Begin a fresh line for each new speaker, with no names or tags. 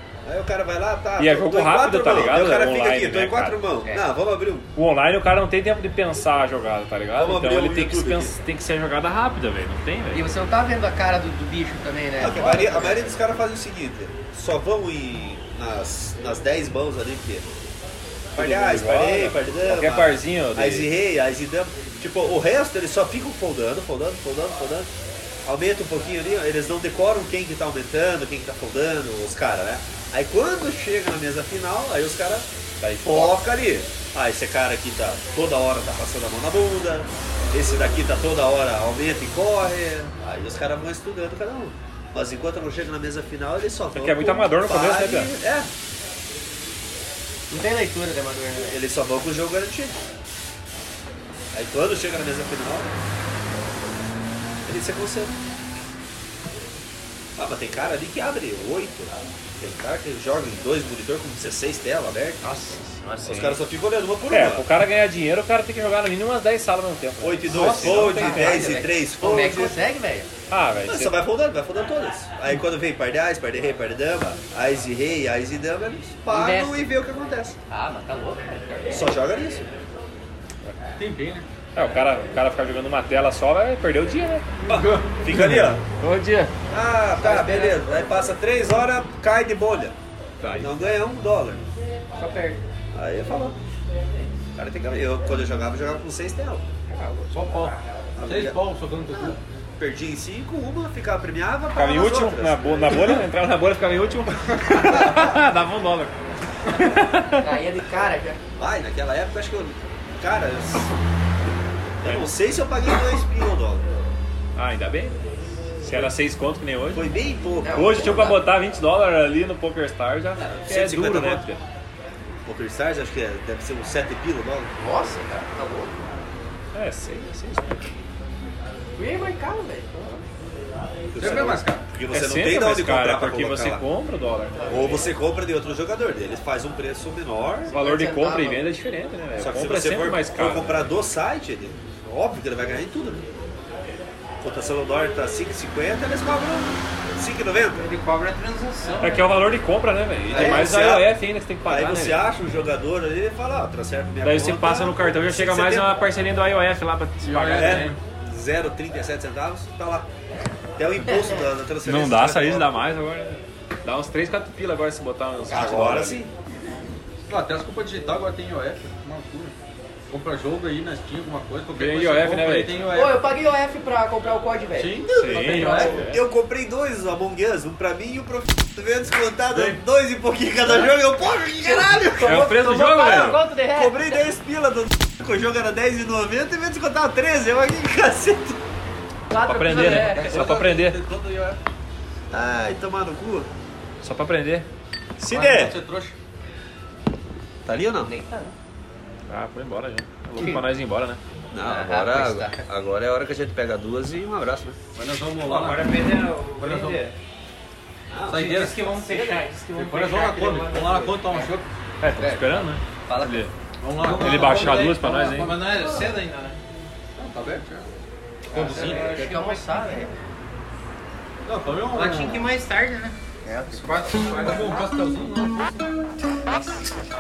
Aí o cara vai lá, tá.
E é
tô-
jogo
tô em
rápido,
quatro
tá
mãos.
ligado?
Aí o cara fica
Online,
aqui, tô
né,
em quatro
cara?
mãos.
É.
Não, vamos abrir um.
O online o cara não tem tempo de pensar a jogada, tá ligado?
Vamos
então
abrir
ele
o
tem que,
YouTube
pens- tem que ser a jogada rápida, velho. Não tem,
E
velho.
você não tá vendo a cara do, do bicho também,
É,
né?
Não, Ah, que a, maioria, a maioria dos caras fazem o seguinte: só vão em, nas, nas 10 mãos ali, porque. Pardeais,
mundo
pardei,
joga.
pardama.
Qualquer parzinho de-
As rei, as idama. Tipo, o resto eles só ficam foldando, foldando, foldando, foldando. Aumenta um pouquinho ali, ó, eles não decoram quem que tá aumentando, quem que tá foldando, os caras, né? Aí quando chega na mesa final, aí os caras
Tá aí,
foca ali. Ah, esse cara aqui tá toda hora tá passando a mão na bunda, esse daqui tá toda hora aumenta e corre. Aí os caras vão estudando cada um. Mas enquanto não chega na mesa final, eles só vão.
que é muito
com
amador no começo, né,
base-
Pedro?
É,
Não tem leitura da amador, né?
eles só vão com o jogo garantido. Aí quando chega na mesa final, eles se concentram. Ah, mas tem cara ali que abre oito. né? Tem cara que joga em dois monitor com 16 telas abertas.
Nossa senhora.
Os caras só ficam olhando uma por uma.
É, pro cara ganhar dinheiro, o cara tem que jogar no mínimo umas 10 salas ao mesmo tempo. né?
8 e 2
Nossa, não
fold,
tem
10 e
Ah, velho.
3
Como é
fold.
que consegue, velho?
Ah, velho.
Não,
você-
só vai foldando, vai foldando todas. Aí quando vem par de ás, par de rei, par de dama, ás e rei, ás e dama, eles pagam
Investe.
e vê o que acontece.
Ah, mas tá louco, velho.
Só joga nisso.
Tem bem, né?
É, o cara, o cara ficar jogando uma tela só vai perder o dia, né?
Fica ali, ó.
Bom dia.
Ah, tá, beleza. Aí passa 3 horas, cai de bolha.
Tá aí.
Não ganha um dólar.
Só perde.
Aí falou. O cara tem que... Eu, quando eu jogava, eu jogava com 6 telas.
Só pau. Seis pau socando tudo.
Perdi em 5, uma, ficava premiava,
Ficava em
pagava as
último,
outras.
né? na, bo- na bolha, entrava na bolha, ficava em último. Dava um dólar.
Caía de cara já.
Vai, naquela época acho que eu. Cara, eu, eu não sei se eu paguei dois pila o dólar.
Ah, ainda bem. Se era 6 conto que nem hoje.
Foi bem pouco.
Não.
Hoje, tipo, pra botar 20 dólares ali no PokerStar já é
150
duro, né?
conto.
filho?
O Stars acho que é- deve ser uns 7 pila o dólar.
Nossa, cara, tá louco.
É, 6, 6
Ih, mas calma, velho.
Porque
Sempre é
não-
mais caro.
Porque
É
você não tem
sempre
de
mais
onde
caro,
comprar pra
porque
colocar
você
lá.
compra o dólar.
Ou você compra de outro jogador, daí eles fazem um preço menor.
O valor de
Você
compra e
tava-
venda é diferente, né? velho?
Só que se
compra é
você
sempre
for,
mais
for
caro.
comprar do site, ele- óbvio que ele vai ganhar em tudo. Né? A cotação do dólar tá 5,50, eles cobram 5,90.
Ele cobra a transação.
É que é o valor de compra, né, velho? E
Aí
tem mais
você
a
acha-
IOF ainda que você tem que pagar,
Aí
né?
você
velho?
acha um jogador ali e fala, ó, transfere pra minha
Daí você
conta,
passa no cartão e já chega
você
mais
tem-
uma parcelinha do IOF lá pra te pagar. né?
É.
É, 0,37 centavos, tá lá. Até o imposto da, da transferência.
Não dá,
Você
sair
vai
dá mais agora. né? Dá uns 3, 4 pila agora se botar uns
colocar. Agora sim.
Ah, até as compras digital agora tem IOF, né? uma loucura. Compra jogo aí na Steam, alguma coisa, qualquer
Tem
coisa. você
IOF,
compra
né,
aí,
velho?
Tem
Pô,
IOF.
eu paguei o F pra comprar o código, velho.
Sim,
Sim,
Não tem
é.
Eu comprei dois Among Us, um pra mim e um pro Tu veio descontado, dois e pouquinho cada jogo. Eu, porra, que caralho!
É o preço do jogo,
Paga
velho.
quanto de reais?
Cobrei 10 pila do o jogo era 10,90 e veio descontar 13. Eu aqui, cacete.
Quatro
Pra aprender,
pila de
né?
reais.
Só pra aprender.
Tem todo IOF.
Ai, tomar no cu.
Só pra aprender.
Vai,
Cide!
Você trouxa.
Tá ali ou não?
Nem tá, né?
Ah, foi embora já. É louco pra nós ir embora, né?
Não,
agora-
agora é a hora que a gente pega duas e um abraço, né?
Mas nós vamos lá.
Agora
Agora é
aprender.
Saideira.
Diz que vamos fechar. Diz que vamos
é
né? Depois nós vamos
fechar.
na
que
Kombi.
demora.
Vamos lá
né?
na Kombi tomar um chopp.
É, estamos esperando, né?
Fala.
Ele,
Vamos lá.
ele baixou a luz pra nós, hein?
Mas não é cedo ainda, né?
Não, tá aberto já.
Eu acho que é almoçar, velho.
Não, tomei um.
Ela tinha que ir mais tarde, né?
Quase, quase. Um pastelzinho, não.